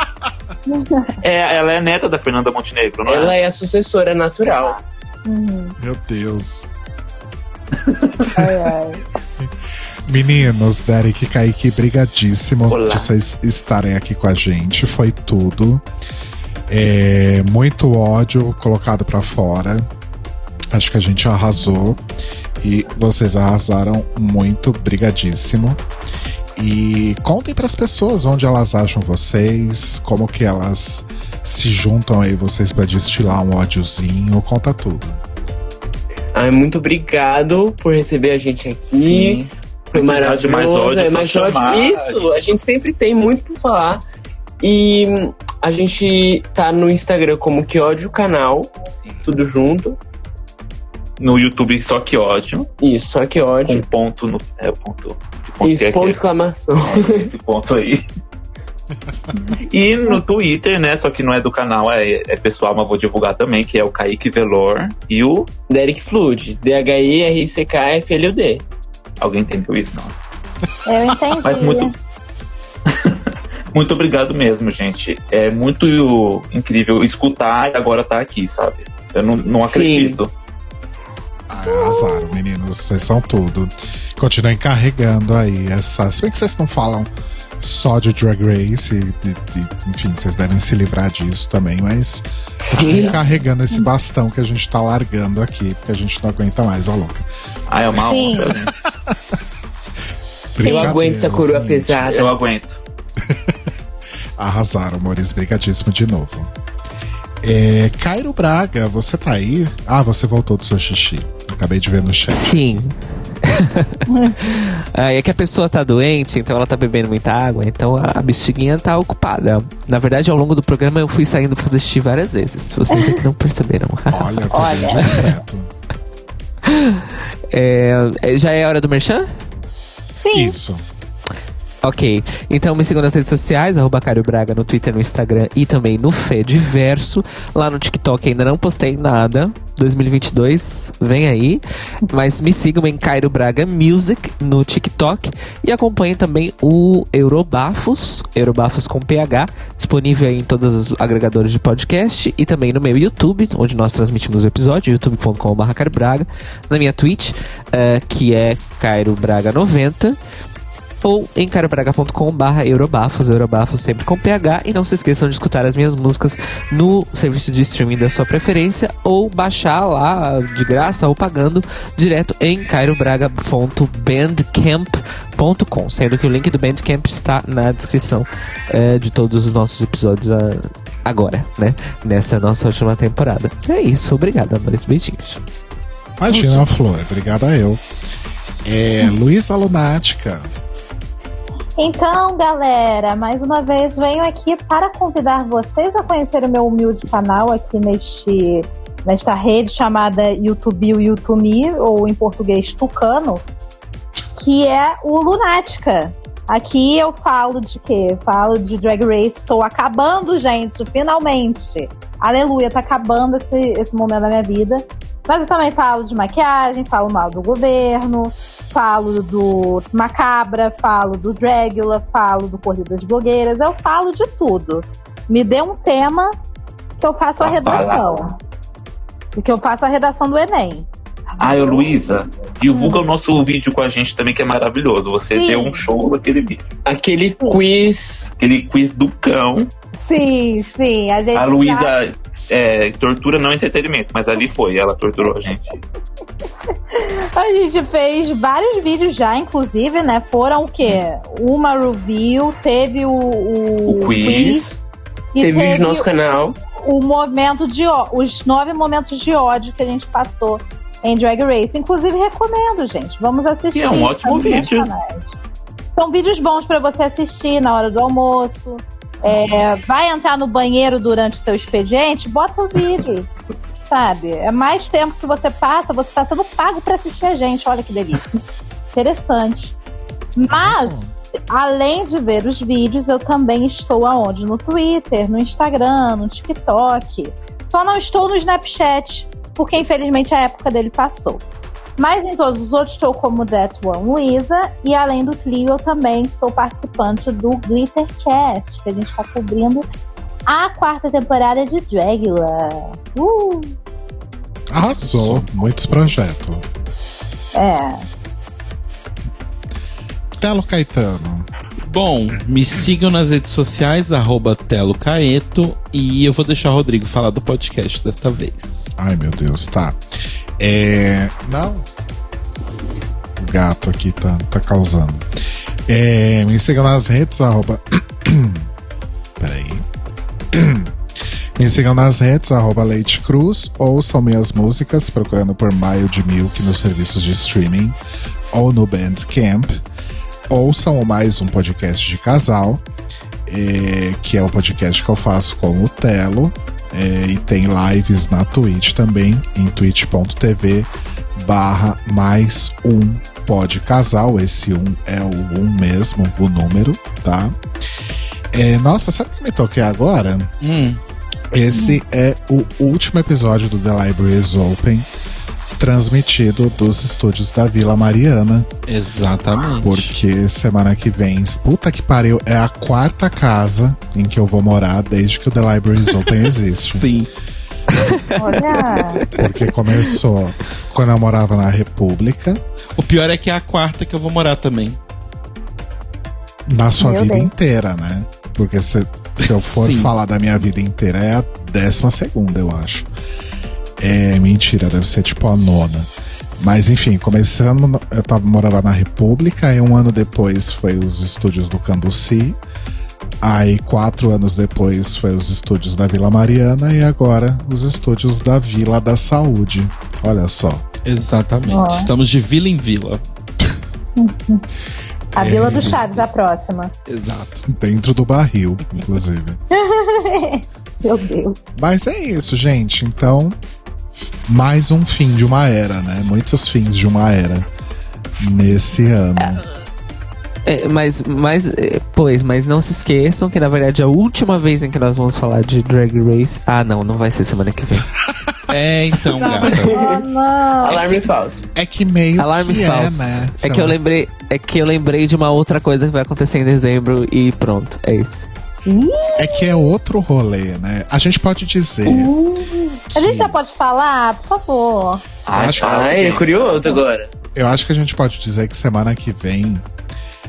É, ela é neta da Fernanda Montenegro, não Ela é? é a sucessora natural. Uhum. Meu Deus. Ai, ai. Meninos, Derek e Kaique, brigadíssimo Olá. de vocês estarem aqui com a gente. Foi tudo. É, muito ódio colocado pra fora. Acho que a gente arrasou. E vocês arrasaram muito. Brigadíssimo. E contem pras pessoas onde elas acham vocês, como que elas se juntam aí vocês pra destilar um ódiozinho. Conta tudo. Ai, muito obrigado por receber a gente aqui. Sim. Foi maravilhoso. de mais ódio, é, mais ódio. Isso, a gente sempre tem muito pra falar. E a gente tá no Instagram como que ódio canal, tudo junto. No YouTube, só que ódio. Isso, só que Com ódio. ponto no. É, o ponto. ponto Isso, é ponto exclamação. é? Esse ponto aí. E no Twitter, né? Só que não é do canal, é, é pessoal, mas vou divulgar também, que é o Kaique Velor e o. Derek Flood, D-H-I-R-C-K-F-L-U-D. Alguém entendeu isso? Não. Eu entendi. Mas muito. muito obrigado mesmo, gente. É muito incrível escutar e agora tá aqui, sabe? Eu não, não acredito. Ah, Arrasaram, meninos. Vocês são tudo. Continuem carregando aí essa. Se bem que vocês não falam só de Drag Race, de- de- enfim, vocês devem se livrar disso também, mas continuem carregando esse bastão que a gente tá largando aqui, porque a gente não aguenta mais, a louca. Ah, é uma Sim. honra, né? Eu aguento essa coroa gente. pesada. Eu aguento. Arrasaram, amores. Brigadíssimo de novo. É, Cairo Braga, você tá aí? Ah, você voltou do seu xixi. Acabei de ver no chat. Sim. É que a pessoa tá doente, então ela tá bebendo muita água, então a bexiguinha tá ocupada. Na verdade, ao longo do programa eu fui saindo fazer xixi várias vezes, se vocês aqui não perceberam. Olha, Olha. discreto. É, é, já é hora do merchan? Sim. Isso. Ok, então me sigam nas redes sociais, arroba Cário Braga no Twitter, no Instagram e também no Fediverso. Lá no TikTok ainda não postei nada. 2022, vem aí. Mas me sigam em Cairo Braga Music no TikTok. E acompanhem também o Eurobafos, Eurobafos com PH, disponível em todos os agregadores de podcast. E também no meu YouTube, onde nós transmitimos o episódio, youtube.com.br. Na minha Twitch, eh, que é Cairo Braga 90 ou em carobraga.com barra Eurobafos, Eurobafos sempre com PH. E não se esqueçam de escutar as minhas músicas no serviço de streaming da sua preferência ou baixar lá de graça ou pagando direto em cairobraga.bandcamp.com. Sendo que o link do Bandcamp está na descrição eh, de todos os nossos episódios ah, agora, né? Nessa nossa última temporada. É isso, obrigado, amores. Beijinhos. Imagina flor, obrigada a eu. É, Luísa Lunática. Então, galera, mais uma vez venho aqui para convidar vocês a conhecer o meu humilde canal aqui neste, nesta rede chamada YouTube YouTube ou em português Tucano, que é o Lunática. Aqui eu falo de quê? Falo de Drag Race. Estou acabando, gente, finalmente. Aleluia, tá acabando esse, esse momento da minha vida. Mas eu também falo de maquiagem, falo mal do governo, falo do Macabra, falo do Dragula, falo do Corridas Blogueiras, eu falo de tudo. Me dê um tema que eu faço a redação. Que eu faço a redação do Enem. Ah, eu, Luísa, divulga o nosso vídeo com a gente também, que é maravilhoso. Você Sim. deu um show naquele vídeo. Aquele quiz. Aquele quiz do cão. Sim, sim. A gente A já- Luísa é, tortura não é entretenimento, mas ali foi, ela torturou a gente. A gente fez vários vídeos já, inclusive, né? Foram o quê? Uma review, teve o, o, O quiz. e Teve vídeo no nosso canal. o momento de ó- os nove momentos de ódio que a gente passou em Drag Race. Inclusive, recomendo, gente. Vamos assistir. E é um ótimo nos meus vídeo. São vídeos bons pra você assistir na hora do almoço. É, vai entrar no banheiro durante o seu expediente, bota o vídeo. Sabe? É mais tempo que você passa, você tá sendo pago pra assistir a gente. Olha que delícia. Interessante. Mas, além de ver os vídeos, eu também estou aonde? No Twitter, no Instagram, no TikTok. Só não estou no Snapchat, porque infelizmente a época dele passou. Mas em todos os outros estou como That One Luisa. E além do trio, eu também sou participante do Glittercast, que a gente está cobrindo a quarta temporada de Dragula. Uh! Arrasou. Muitos projetos. É. Telo Caetano. Bom, me sigam nas redes sociais, arroba Telo Caeto, e eu vou deixar o Rodrigo falar do podcast desta vez. Ai, meu Deus, tá. É. Não. O gato aqui tá, tá causando. É, me sigam nas redes, arroba. Peraí. Me sigam nas redes, arroba Leite Cruz, ouçam minhas músicas procurando por Maio de Milk nos serviços de streaming ou no Bandcamp. Ouçam mais um podcast de casal, é, que é o podcast que eu faço com o Telo. É, e tem lives na Twitch também, em twitch.tv barra mais um pode casal. Esse um é o um mesmo, o número, tá? É, nossa, sabe o que me toquei agora? Hum, Esse é o último episódio do The Library is Open, transmitido dos estúdios da Vila Mariana, exatamente. porque semana que vem, puta que pariu, é a quarta casa em que eu vou morar desde que o The Library is Open existe. Sim. Olha. Porque começou quando eu morava na República, O pior é que é a quarta que eu vou morar também. na sua Meu vida Deus. inteira, né? Porque se, se eu for Sim. falar da minha vida inteira, é a décima segunda, eu acho. É mentira, deve ser tipo a nona. Mas enfim, começando, eu tava, morava na República, e um ano depois foi os estúdios do Cambuci. Aí, quatro anos depois, foi os estúdios da Vila Mariana e agora os estúdios da Vila da Saúde. Olha só. Exatamente. Ó. Estamos de vila em vila. A É. Vila do Chaves, a próxima. Exato. Dentro do barril, inclusive. Meu Deus. Mas é isso, gente. Então, mais um fim de uma era, né? Muitos fins de uma era nesse ano. É, mas, mas, é, pois, mas não se esqueçam que na verdade a última vez em que nós vamos falar de Drag Race. Ah, não, não vai ser semana que vem. É, então, gata. Oh, não. Alarme falso. É que meio Alarme que falso. é, né? É que eu lembrei, é que eu lembrei de uma outra coisa que vai acontecer em dezembro e pronto, é isso. É que é outro rolê, né? A gente pode dizer. A gente já pode falar, por favor. Ai, acho- ai, é curioso agora. Eu acho que a gente pode dizer que semana que vem